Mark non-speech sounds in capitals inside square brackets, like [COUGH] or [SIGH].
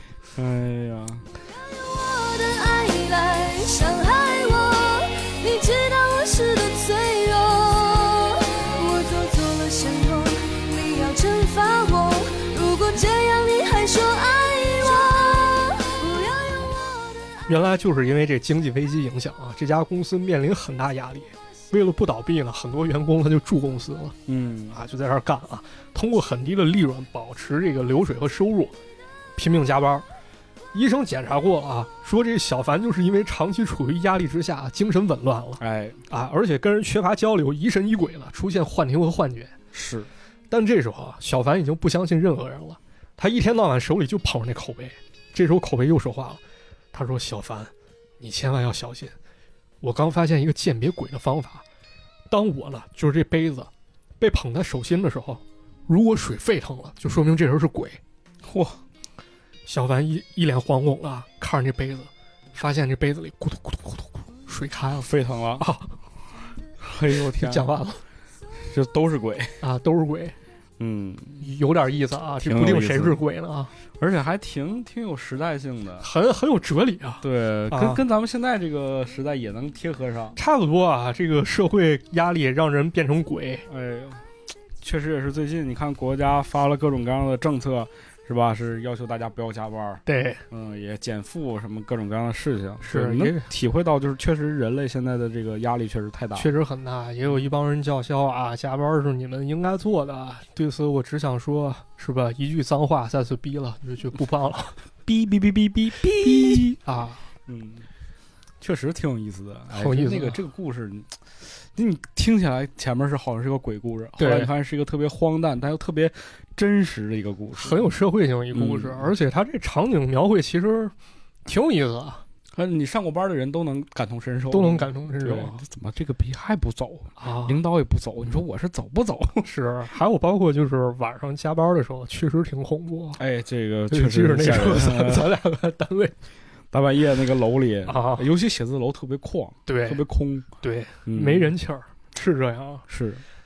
哎呀，我的爱来伤害我，你知道我是个脆弱，我做错了什么？你要惩罚我？如果这样你还说爱我，不要用我的爱。原来就是因为这经济危机影响啊，这家公司面临很大压力。为了不倒闭呢，很多员工他就住公司了嗯啊，就在这儿干啊，通过很低的利润保持这个流水和收入，拼命加班。医生检查过啊，说这小凡就是因为长期处于压力之下，精神紊乱了哎啊，而且跟人缺乏交流，疑神疑鬼了，出现幻听和幻觉。是，但这时候啊，小凡已经不相信任何人了，他一天到晚手里就捧着那口碑。这时候口碑又说话了，他说：“小凡，你千万要小心，我刚发现一个鉴别鬼的方法。当我呢，就是这杯子被捧在手心的时候，如果水沸腾了，就说明这人是鬼。”嚯，小凡一一脸惶恐啊，看着这杯子，发现这杯子里咕嘟咕嘟咕嘟咕嘟水开了。沸腾了啊！哎呦我天，讲完了 [LAUGHS] 这都是鬼，啊，都是鬼，嗯，有点意思啊，这不挺有定意思谁是鬼呢啊，而且还挺挺有时代性的，很很有哲理啊。对，跟、啊跟咱们现在这个时代也能贴合上。差不多啊，这个社会压力让人变成鬼哎呦，确实也是最近，你看国家发了各种各样的政策，是吧？是要求大家不要加班儿，对，嗯，也减负什么各种各样的事情，是对也能体会到，就是确实人类现在的这个压力确实太大了。确实很大。也有一帮人叫嚣啊，加班是你们应该做的。啊对此，我只想说，是吧？一句脏话再次逼了，就就不放了哔哔哔哔哔哔， [LAUGHS] 啊。嗯，确实挺有意思的，哎好有意思啊那个这个故事。你你听起来前面是好像是个鬼故事，后对来你发现是一个特别荒诞但又特别真实的一个故事，很有社会性一故事，嗯而且它这场景描绘其实挺有意思啊，呃，你上过班的人都能感同身受，都能感同身对受这怎么这个逼还不走？啊。领导也不走，你说我是走不走？ [LAUGHS] 是，还有包括就是晚上加班的时候，确实挺恐怖。哎，这个尤确其是实啊那时候咱 [LAUGHS] 咱俩在单位大半夜那个楼里，啊，尤其写字楼特别旷，对哎特别空，对，哎嗯没人气儿，是这样啊。是，